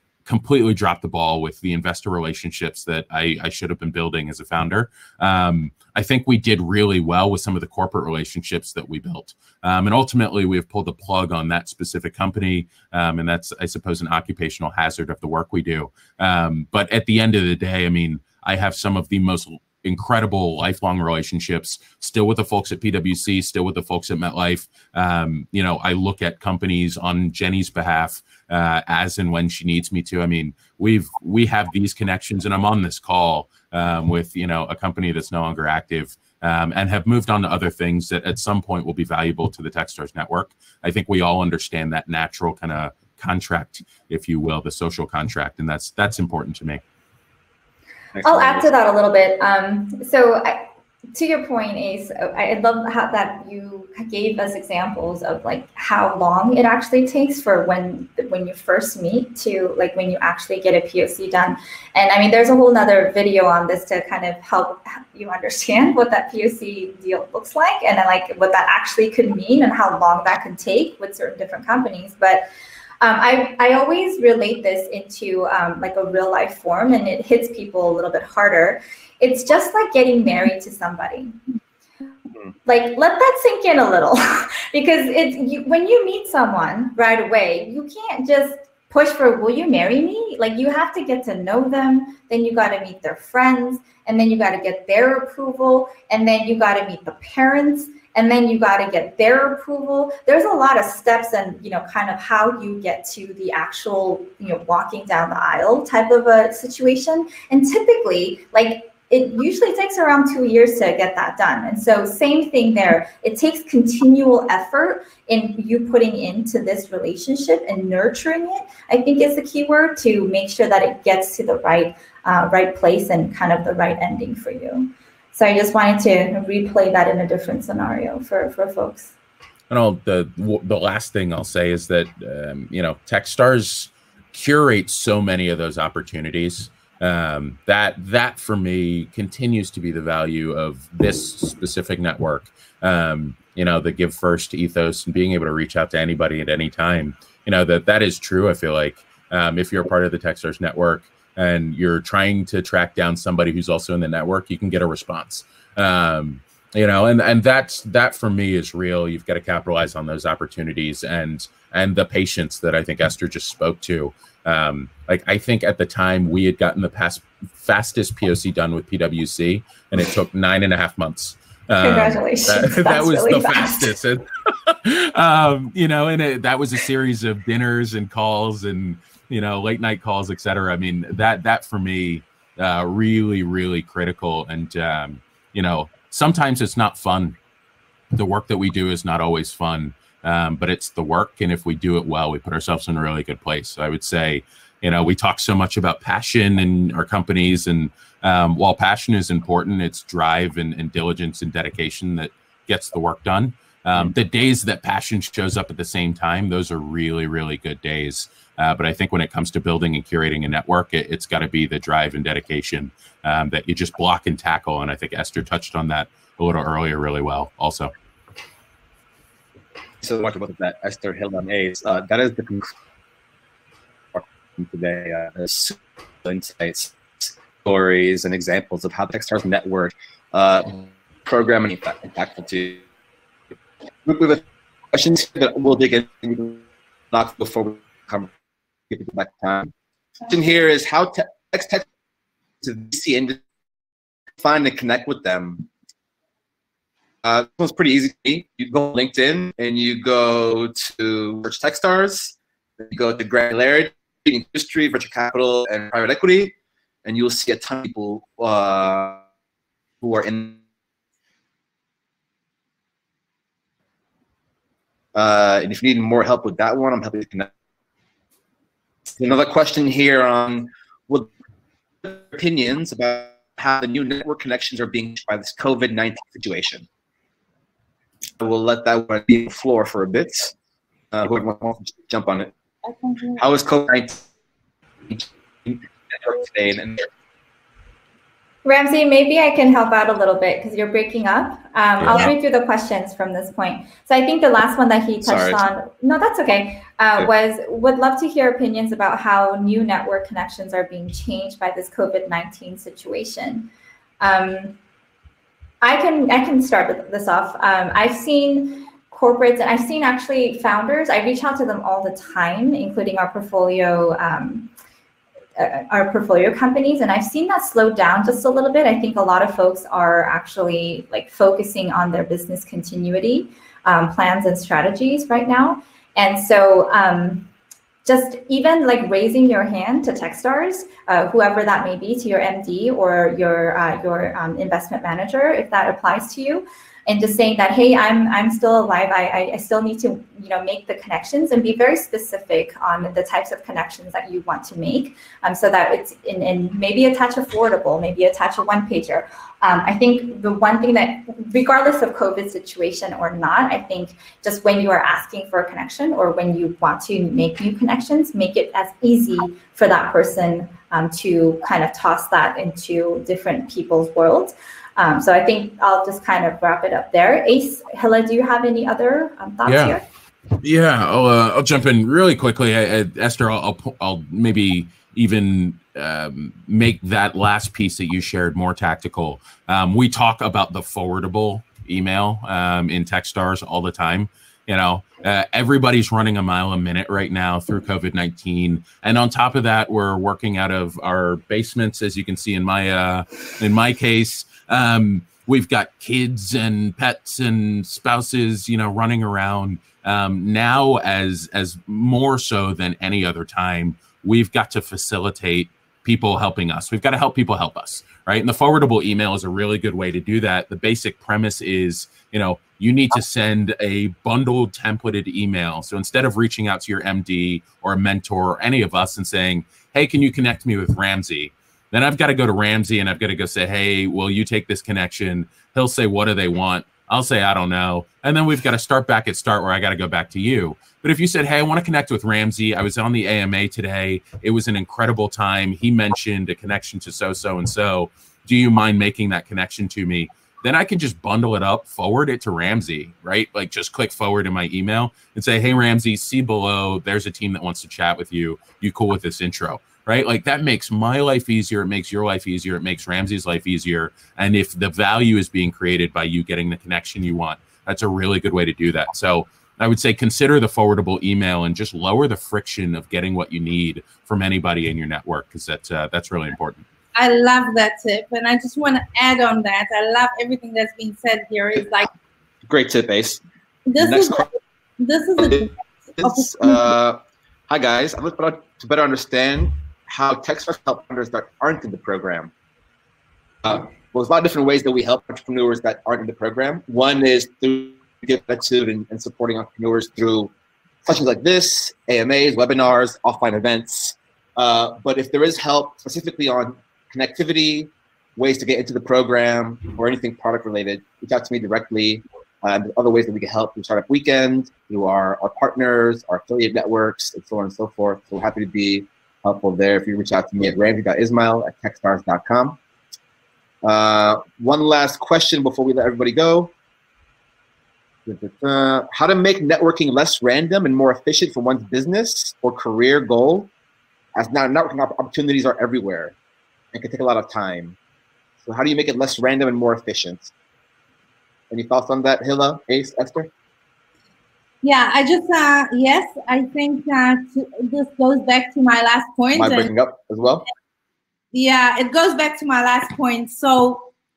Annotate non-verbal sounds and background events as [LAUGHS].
completely dropped the ball with the investor relationships that I, I should have been building as a founder. Um, I think we did really well with some of the corporate relationships that we built. Um, and ultimately, we have pulled the plug on that specific company. Um, and that's, I suppose, an occupational hazard of the work we do. Um, but at the end of the day, I mean, I have some of the most incredible lifelong relationships still with the folks at pwc still with the folks at metlife um, you know i look at companies on jenny's behalf uh, as and when she needs me to. I mean, we've we have these connections, and I'm on this call um, with you know a company that's no longer active. Um, and have moved on to other things that at some point will be valuable to the Techstars network. I think we all understand that natural kind of contract, if you will, the social contract, and that's that's important to me. I'll add to that a little bit. Um, so I, to your point, Ace, I love how that you gave us examples of like how long it actually takes for when when you first meet to like when you actually get a POC done. And I mean, there's a whole nother video on this to kind of help you understand what that POC deal looks like and then like what that actually could mean and how long that can take with certain different companies. But um, I, I always relate this into um, like a real life form and it hits people a little bit harder it's just like getting married to somebody. Hmm. Like let that sink in a little. [LAUGHS] Because it's you, when you meet someone right away, you can't just push for will you marry me? Like you have to get to know them, then you got to meet their friends, and then you got to get their approval, and then you got to meet the parents, and then you got to get their approval. There's a lot of steps and you know kind of how you get to the actual you know walking down the aisle type of a situation. And typically like it usually takes around two years to get that done. And so same thing there. It takes continual effort in you putting into this relationship and nurturing it, I think is the key word to make sure that it gets to the right uh, right place and kind of the right ending for you. So I just wanted to replay that in a different scenario for, for folks. And all the the last thing I'll say is that um, you know Techstars curates so many of those opportunities um, that that for me continues to be the value of this specific network. Um, you know, the give first ethos and being able to reach out to anybody at any time. You know that that is true. I feel like um, if you're a part of the Techstars network and you're trying to track down somebody who's also in the network, you can get a response. Um, you know, and and that's that for me is real. You've got to capitalize on those opportunities and and the patience that I think Esther just spoke to. Um, like I think at the time we had gotten the past fastest POC done with PwC, and it took nine and a half months. Um, Congratulations! That, that was really the fast. fastest. And, [LAUGHS] um, you know, and it, that was a series of dinners and calls and you know late night calls, etc. I mean, that that for me uh, really really critical. And um, you know, sometimes it's not fun. The work that we do is not always fun um, but it's the work. And if we do it well, we put ourselves in a really good place. So I would say, you know, we talk so much about passion in our companies. And um, while passion is important, it's drive and, and, diligence and dedication that gets the work done. Um, mm-hmm. the days that passion shows up at the same time, those are really, really good days. Uh, but I think when it comes to building and curating a network, it, has got to be the drive and dedication um, that you just block and tackle. And I think Esther touched on that a little earlier really well, also so much about that Esther Hilla and Ace. Uh, that is the conclusion today. Uh, insights, stories, and examples of how the Techstars network uh, programming impactful to. We have questions that we'll dig into before we come back time. Question here is how te- tech to VC industry find and connect with them. Uh, this one's pretty easy. You go on LinkedIn and you go to search Techstars. You go to granularity, industry, venture capital, and private equity, and you'll see a ton of people uh, who are in. Uh, and if you need more help with that one, I'm happy to connect. Another question here on what opinions about how the new network connections are being by this COVID-19 situation. I will let that one be on the floor for a bit. Uh, whoever wants to jump on it. How is COVID-19 today and Ramzy, maybe I can help out a little bit because you're breaking up. Um, yeah. I'll read through the questions from this point. So I think the last one that he touched Sorry. on, no, that's okay, uh, was would love to hear opinions about how new network connections are being changed by this COVID 19 situation. Um, I can I can start this off. Um, I've seen corporates and I've seen actually founders. I reach out to them all the time, including our portfolio um, uh, our portfolio companies and i've seen that slow down just a little bit i think a lot of folks are actually like focusing on their business continuity um, plans and strategies right now and so um, just even like raising your hand to techstars uh, whoever that may be to your md or your uh, your um, investment manager if that applies to you and just saying that hey i'm i'm still alive. I, I still need to you know make the connections and be very specific on the types of connections that you want to make um, so that it's in, in maybe attach affordable maybe attach a one pager um, i think the one thing that regardless of covid situation or not i think just when you are asking for a connection or when you want to make new connections make it as easy for that person um, to kind of toss that into different people's worlds um, so I think I'll just kind of wrap it up there. Ace, Hilla, do you have any other um, thoughts yeah. here? Yeah, I'll uh, I'll jump in really quickly. I, I, Esther, I'll, I'll, I'll maybe even um, make that last piece that you shared more tactical. Um, we talk about the forwardable email um, in Techstars all the time. You know, uh, everybody's running a mile a minute right now through COVID nineteen, and on top of that, we're working out of our basements, as you can see in my uh, in my case. Um, we've got kids and pets and spouses, you know, running around. Um, now, as as more so than any other time, we've got to facilitate people helping us. We've got to help people help us, right? And the forwardable email is a really good way to do that. The basic premise is, you know, you need to send a bundled templated email. So instead of reaching out to your MD or a mentor or any of us and saying, "Hey, can you connect me with Ramzy?" Then I've got to go to Ramzy and I've got to go say, hey, will you take this connection? He'll say, what do they want? I'll say, I don't know. And then we've got to start back at start where I got to go back to you. But if you said, hey, I want to connect with Ramzy, I was on the AMA today. It was an incredible time. He mentioned a connection to so, so, and so. Do you mind making that connection to me? Then I can just bundle it up, forward it to Ramzy, right? Like just click forward in my email and say, hey, Ramzy, see below. There's a team that wants to chat with you. You cool with this intro? Right? Like that makes my life easier. It makes your life easier. It makes Ramzy's life easier. And if the value is being created by you getting the connection you want, that's a really good way to do that. So I would say consider the forwardable email and just lower the friction of getting what you need from anybody in your network because that's uh, that's really important. I love that tip, and I just want to add on that. I love everything that's being said here. Is like great tip, Ace. This Next is this is a, uh, hi guys. I'm to better understand how Techstars help founders that aren't in the program. Uh, well, there's a lot of different ways that we help entrepreneurs that aren't in the program. One is through gratitude and, and supporting entrepreneurs through sessions like this, AMAs, webinars, offline events. Uh, but if there is help specifically on connectivity, ways to get into the program, or anything product related, reach out to me directly. Uh, other ways that we can help through Startup Weekend, through our, our partners, our affiliate networks, and so on and so forth. So we're happy to be helpful there if you reach out to me at ramzy.ismail at techstars.com. Uh, one last question before we let everybody go. How to make networking less random and more efficient for one's business or career goal as now networking opportunities are everywhere and can take a lot of time. So how do you make it less random and more efficient? Any thoughts on that, Hilla, Ace, Esther? Yeah, I just uh, yes, I think to, this goes back to my last point. Am I breaking up as well? Yeah, it goes back to my last point. So,